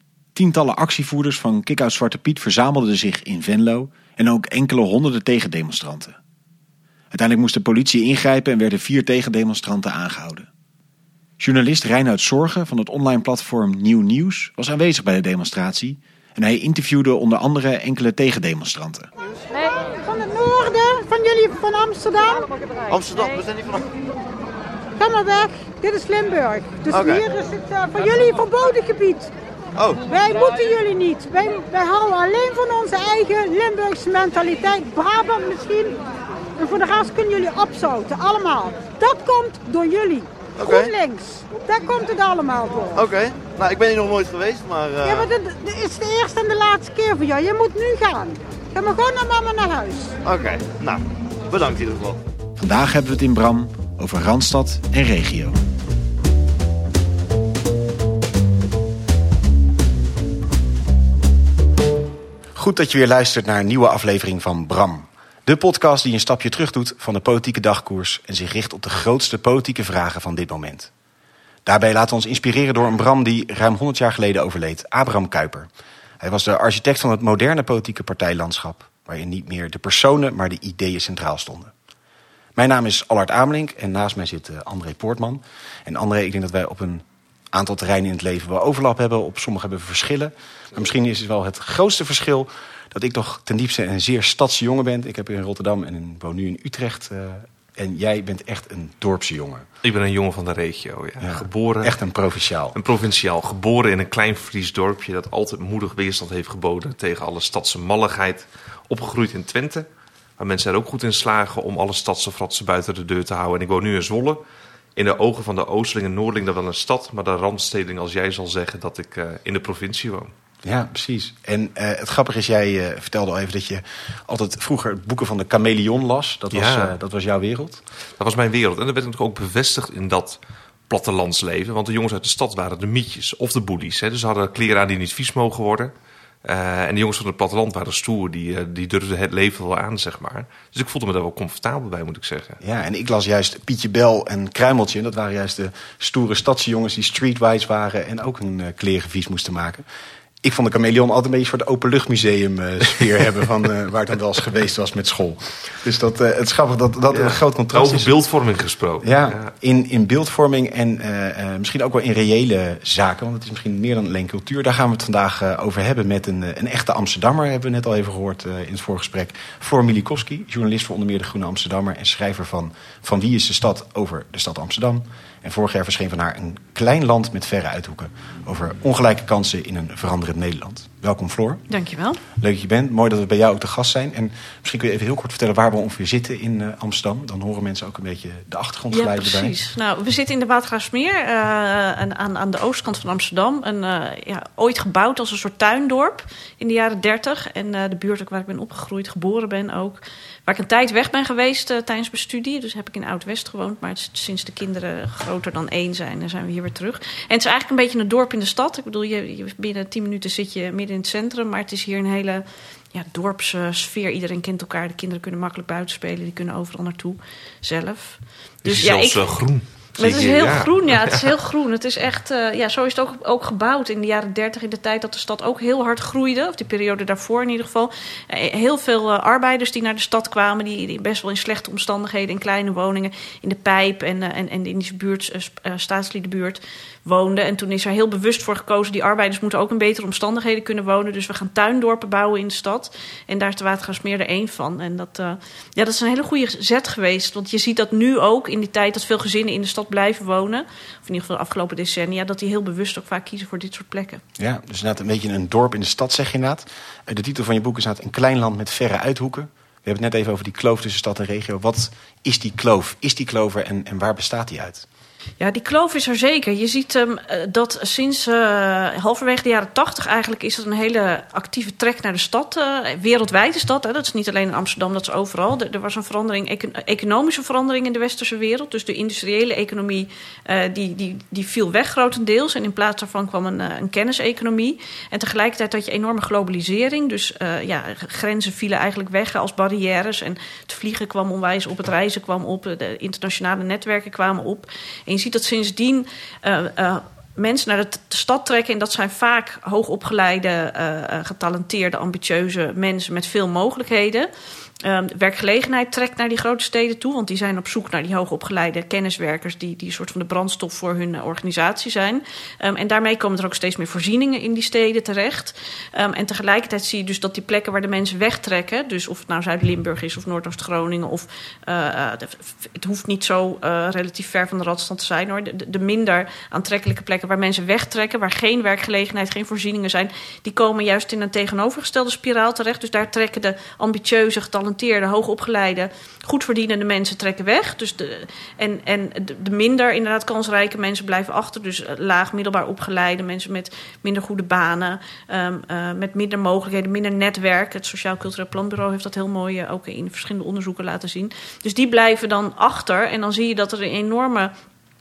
Tientallen actievoerders van Kick-Out Zwarte Piet verzamelden zich in Venlo en ook enkele honderden tegendemonstranten. Uiteindelijk moest de politie ingrijpen en werden vier tegendemonstranten aangehouden. Journalist Reinoud Zorgen van het online platform Nieuw Nieuws was aanwezig bij de demonstratie en hij interviewde onder andere enkele tegendemonstranten. Nee, van het noorden, van jullie van Amsterdam. Amsterdam, we zijn niet van. Ga maar weg, dit is Limburg. Dus hier is het uh, voor jullie verboden gebied. Oh, Wij moeten jullie niet. Wij, wij houden alleen van onze eigen Limburgse mentaliteit. Brabant misschien. En voor de rest kunnen jullie opzouten, allemaal. Dat komt door jullie. Oké. GroenLinks. Daar komt het allemaal door. oké. Nou, ik ben hier nog nooit geweest, maar. eh, Ja, maar dit, dit is de eerste en de laatste keer voor jou. Je moet nu gaan. Ga maar gewoon naar mama naar huis. Oké, nou, bedankt in ieder geval. Vandaag hebben we het in Bram over Randstad en regio. Goed dat je weer luistert naar een nieuwe aflevering van Bram. De podcast die een stapje terug doet van de politieke dagkoers en zich richt op de grootste politieke vragen van dit moment. Daarbij laten we ons inspireren door een Bram die ruim 100 jaar geleden overleed, Abraham Kuyper. Hij was de architect van het moderne politieke partijlandschap, waarin niet meer de personen, maar de ideeën centraal stonden. Mijn naam is Allard Amelink en naast mij zit eh, André Poortman. En André, ik denk dat wij op een aantal terreinen in het leven wel overlap hebben. Op sommige hebben we verschillen. Maar misschien is het wel het grootste verschil dat ik toch ten diepste een zeer stadse jongen ben. Ik heb in Rotterdam en woon nu in Utrecht. eh, en jij bent echt een dorpse jongen. Ik ben een jongen van de regio. Ja. Ja, Geboren, Echt een provinciaal. een provinciaal. Geboren in een klein Fries dorpje dat altijd moedig weerstand heeft geboden tegen alle stadse malligheid. Opgegroeid in Twente, waar mensen er ook goed in slagen om alle stadse fratsen buiten de deur te houden. En ik woon nu in Zwolle. In de ogen van de Oosteling en Noordeling dat wel een stad, maar de randstedeling als jij zal zeggen dat ik eh, in de provincie woon. Ja, precies. En eh, het grappige is, jij eh, vertelde al even dat je altijd vroeger boeken van de chameleon las. Dat was, Ja. eh, dat was jouw wereld. Dat was mijn wereld. En dat werd natuurlijk ook bevestigd in dat plattelandsleven. Want de jongens uit de stad waren de mietjes of de boelies. Hè. Dus ze hadden kleren aan die niet vies mogen worden. En de jongens van het platteland waren stoer. Die, die durfden het leven wel aan, zeg maar. Dus ik voelde me daar wel comfortabel bij, moet ik zeggen. Ja, en ik las juist Pietje Bel en Kruimeltje. Dat waren juist de stoere stadse jongens die streetwise waren en ook hun kleren vies moesten maken. Ik vond de chameleon altijd een beetje voor de openluchtmuseum eh sfeer hebben van eh, waar het dan wel eens geweest was met school. Dus dat, eh, het is grappig dat dat een groot contrast Over is. beeldvorming gesproken. Ja, In, in beeldvorming en misschien ook wel in reële zaken. Want het is misschien meer dan alleen cultuur. Daar gaan we het vandaag over hebben met een, een echte Amsterdammer. Hebben we net al even gehoord eh, in het voorgesprek. Floor Milikowski, journalist voor onder meer de Groene Amsterdammer. En schrijver van Van Wie is de Stad over de stad Amsterdam. En vorig jaar verscheen van haar een klein land met verre uithoeken. Over ongelijke kansen in een veranderend Nederland. Welkom Floor. Dankjewel. Leuk dat je bent. Mooi dat we bij jou ook te gast zijn. En misschien kun je even heel kort vertellen waar we ongeveer zitten in eh, Amsterdam. Dan horen mensen ook een beetje de Ja, achtergrondgeluiden erbij. precies. Nou, we zitten in de Watergraafsmeer en aan, aan de oostkant van Amsterdam. En, eh, ja, ooit gebouwd als een soort tuindorp in de jaren 30. En de buurt ook waar ik ben opgegroeid, geboren ben ook. Waar ik een tijd weg ben geweest tijdens mijn studie. Dus heb ik in Oud-West gewoond. Maar sinds de kinderen groter dan één zijn, dan zijn we hier weer terug. En het is eigenlijk een beetje een dorp in de stad. Ik bedoel, je, je, binnen tien minuten zit je midden in het centrum. Maar het is hier een hele ja, dorpssfeer. Iedereen kent elkaar. De kinderen kunnen makkelijk buiten spelen. Die kunnen overal naartoe zelf. Dus zelfs eh, groen. Het is heel ja. groen, ja. Het is heel groen. Het is echt, eh, ja, zo is het ook, ook gebouwd in de jaren 30, in de tijd dat de stad ook heel hard groeide. Of die periode daarvoor in ieder geval. Eh, heel veel eh, arbeiders die naar de stad kwamen, die, die best wel in slechte omstandigheden, in kleine woningen, in de pijp en, en, en in die buurt, staatsliedenbuurt woonden. En toen is er heel bewust voor gekozen, die arbeiders moeten ook in betere omstandigheden kunnen wonen. Dus we gaan tuindorpen bouwen in de stad. En daar is de Watergraafsmeer er één van. En dat, eh, ja, dat is een hele goede zet geweest. Want je ziet dat nu ook in die tijd dat veel gezinnen in de stad blijven wonen. Of in ieder geval de afgelopen decennia. Dat die heel bewust ook vaak kiezen voor dit soort plekken. Ja, dus inderdaad een beetje een dorp in de stad, zeg je inderdaad. Eh, De titel van je boek is inderdaad Een klein land met verre uithoeken. We hebben het net even over die kloof tussen stad en regio. Wat is die kloof? Is die kloof en, en waar bestaat die uit? Ja, die kloof is er zeker. Je ziet um, dat sinds uh, halverwege de jaren tachtig eigenlijk is er een hele actieve trek naar de stad. Uh, wereldwijd is dat. Hè. Dat is niet alleen in Amsterdam, dat is overal. Er, was een verandering, econ economische verandering in de westerse wereld. Dus de industriële economie uh, die, die, die viel weg grotendeels. En in plaats daarvan kwam een, een kenniseconomie. En tegelijkertijd had je enorme globalisering. Dus ja, grenzen vielen eigenlijk weg als barrières. En het vliegen kwam onwijs op, het reizen kwam op, de internationale netwerken kwamen op. En je ziet dat sindsdien uh, uh, mensen naar de, stad trekken. En dat zijn vaak hoogopgeleide, uh, getalenteerde, ambitieuze mensen met veel mogelijkheden. Um, werkgelegenheid trekt naar die grote steden toe, want die zijn op zoek naar die hoogopgeleide kenniswerkers die, die een soort van de brandstof voor hun uh, organisatie zijn. Um, en daarmee komen er ook steeds meer voorzieningen in die steden terecht. Um, en tegelijkertijd zie je dus dat die plekken waar de mensen wegtrekken, dus of het nou Zuid-Limburg is of Noordoost-Groningen, of uh, de, het hoeft niet zo relatief ver van de radstand te zijn hoor. De, de, minder aantrekkelijke plekken waar mensen wegtrekken, waar geen werkgelegenheid, geen voorzieningen zijn, die komen juist in een tegenovergestelde spiraal terecht. Dus daar trekken de ambitieuze getallen getalenteerde, hoogopgeleide, goed verdienende mensen trekken weg. Dus de, en en de, de minder inderdaad kansrijke mensen blijven achter. Dus laag, middelbaar opgeleide mensen met minder goede banen, um, uh, met minder mogelijkheden, minder netwerk. Het Sociaal Cultureel Planbureau heeft dat heel mooi uh, ook in verschillende onderzoeken laten zien. Dus die blijven dan achter. En dan zie je dat er een enorme